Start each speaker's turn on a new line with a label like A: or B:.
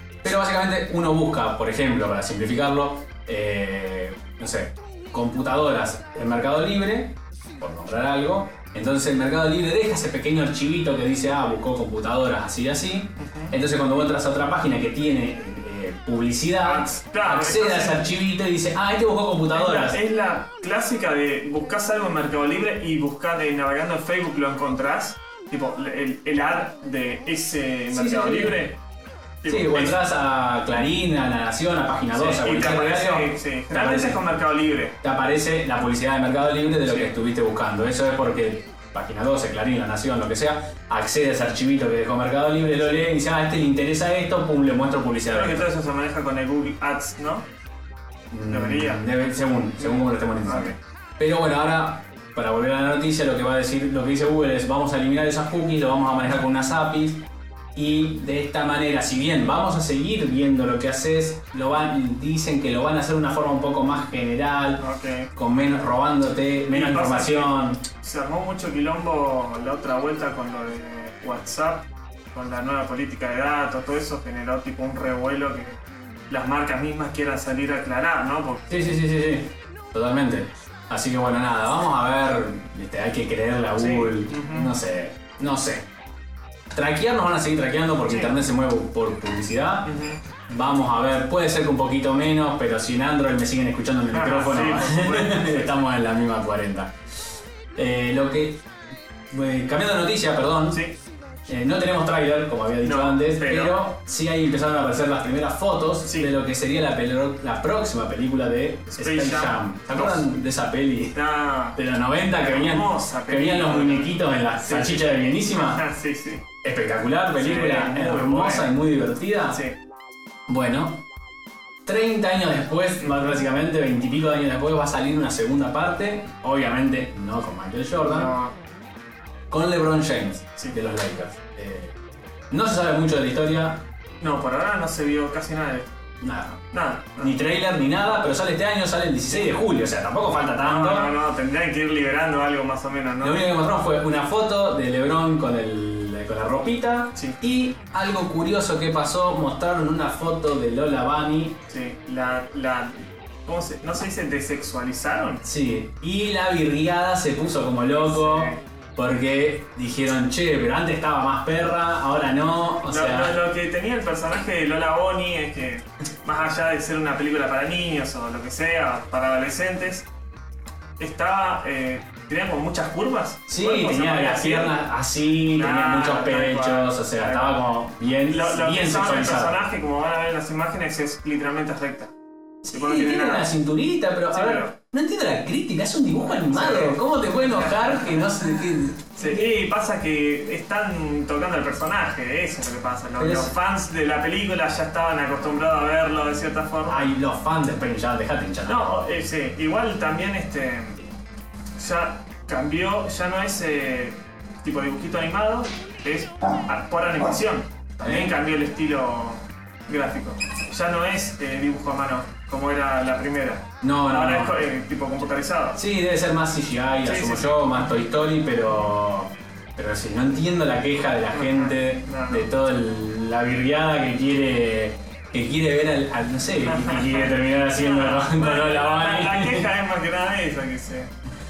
A: Pero básicamente uno busca, por ejemplo, para simplificarlo, eh, no sé, computadoras en Mercado Libre, por nombrar algo. Entonces el Mercado Libre deja ese pequeño archivito que dice, ah, buscó computadoras así y así. Entonces cuando vos entras a otra página que tiene eh, publicidad,
B: Ah, claro,
A: accede a
B: entonces-
A: ese archivito y dice, ah, este buscó computadoras.
B: Es la clásica de buscas algo en Mercado Libre y buscas eh, navegando en Facebook lo encontrás. Tipo, el, el ad de ese
A: Sí,
B: Mercado
A: sí, sí.
B: Libre. Tipo,
A: Sí, o
B: es-
A: entras a Clarín, a La Nación, a Página 2,
B: Este sí,
A: a
B: y te
A: cualquier
B: aparece,
A: diario,
B: sí,
A: te
B: Generalmente
A: aparece
B: es con Mercado Libre.
A: te aparece la publicidad de Mercado Libre de lo
B: Sí.
A: que estuviste buscando. Eso es porque Página 12, Clarín, La Nación, lo que sea, accede a ese archivito que dejó Mercado Libre, lo lee y dice, ah, a este le interesa esto, pum, le muestro publicidad.
B: Creo que
A: de
B: todo eso se maneja con el Google Ads, ¿no?
A: Mm,
B: debería.
A: debe- según, según cómo lo esté monetizando.
B: Ah, Ok.
A: Pero bueno, ahora, para volver a la noticia, lo que va a decir, lo que dice Google es, vamos a eliminar esas cookies, lo vamos a manejar con unas APIs. Y de esta manera, si bien vamos a seguir viendo lo que haces, lo van, dicen que lo van a hacer de una forma un poco más general,
B: Ok.
A: con menos robándote, menos
B: Y pasa
A: información.
B: Se armó mucho quilombo la otra vuelta con lo de WhatsApp, con la nueva política de datos, todo eso generó tipo un revuelo que las marcas mismas quieran salir a aclarar, ¿no? Porque
A: Sí, sí, sí, sí, sí. Totalmente. Así que bueno, nada, vamos a ver. viste, hay que creerle a
B: Sí.
A: Google.
B: Ujú.
A: No sé, no sé. Traquear nos van a seguir traqueando porque
B: Sí.
A: internet se mueve por publicidad. Vamos a ver, puede ser que un poquito menos, pero si en Android me siguen escuchando en el
B: Ah,
A: micrófono,
B: sí, por supuesto.
A: estamos en la misma 40. Eh, lo que. eh, cambiando de noticia, perdón.
B: Sí.
A: Eh, no tenemos trailer, como había dicho
B: No,
A: antes, pero,
B: pero-
A: sí ahí empezaron a aparecer las primeras fotos
B: Sí.
A: de lo que sería la, pelo- la próxima película de Space,
B: Space
A: Jam.
B: Jam.
A: ¿Se acuerdan de esa peli
B: Está.
A: de los 90 que venían,
B: Hermosa
A: que venían los
B: película.
A: muñequitos en la salchicha de Bienísima?
B: Ah, sí, sí.
A: Espectacular película,
B: Sí, muy
A: hermosa
B: buena.
A: y muy divertida.
B: Sí.
A: Bueno, 30 años después, más básicamente 20 y pico de años después, va a salir una segunda parte. Obviamente no con Michael Jordan,
B: No,
A: con LeBron James
B: Sí.
A: de los Lakers. Eh, no se sabe mucho de la historia,
B: no, por ahora no se vio casi nada de
A: nada.
B: Nada.
A: Ni trailer ni nada, pero sale este año, sale el 16 de julio, o sea, tampoco falta
B: No,
A: tanto.
B: no, no, tendrían que ir liberando algo más o menos,
A: Lo
B: ¿no?
A: único que mostraron fue una foto de LeBron con, el, con la ropita
B: Sí.
A: y algo curioso que pasó, mostraron una foto de Lola Bunny
B: Sí, la. la ¿Cómo se.? ¿No se dice desexualizaron?
A: Sí, y la virriada se puso como loco
B: Sí.
A: porque dijeron, che, pero antes estaba más perra, ahora no, o
B: Lo,
A: sea...
B: lo- lo que tenía el personaje de Lola Bonnie es que, más allá de ser una película para niños o lo que sea, para adolescentes, estaba. Eh, tenía como muchas curvas.
A: Sí,
B: Cuerpo, se
A: tenía
B: llama
A: las
B: así.
A: piernas así, tenía
B: Claro,
A: muchos
B: tal
A: pechos,
B: cual.
A: o sea,
B: Tal
A: estaba
B: cual.
A: como bien,
B: Lo, lo que
A: bien
B: estaba el
A: sexualizado.
B: personaje, como van a ver en las imágenes, es literalmente recta.
A: Sí,
B: tipo, no tiene
A: tiene
B: nada.
A: una cinturita, pero
B: Sí,
A: a ver,
B: pero-
A: no entiendo la crítica, es un dibujo animado.
B: Sí.
A: ¿Cómo te puede enojar que no se que-
B: Sí, y pasa que están tocando el personaje, eso es lo que pasa. Los,
A: Pero
B: los
A: es-
B: fans de la película ya estaban acostumbrados a verlo de cierta forma.
A: Ay, los fans de Spain Jam, dejate hinchar.
B: No, eh, sí, igual también este. Ya cambió, ya no es eh, tipo dibujito animado, es a- por animación. También cambió el estilo gráfico. Ya no es eh, dibujo a mano, como era la primera.
A: No, no,
B: Ahora
A: no.
B: es eh, tipo computarizado.
A: Sí, debe ser más CGI, asumo
B: sí, sí.
A: yo, más Toy Story, pero. Pero sí, no entiendo la queja de la gente,
B: no, no.
A: de toda el- la virriada que quiere. que quiere ver al. al- no sé, que quiere terminar haciendo con con Lola
B: La, la
A: Bunny.
B: queja es más que nada esa que se.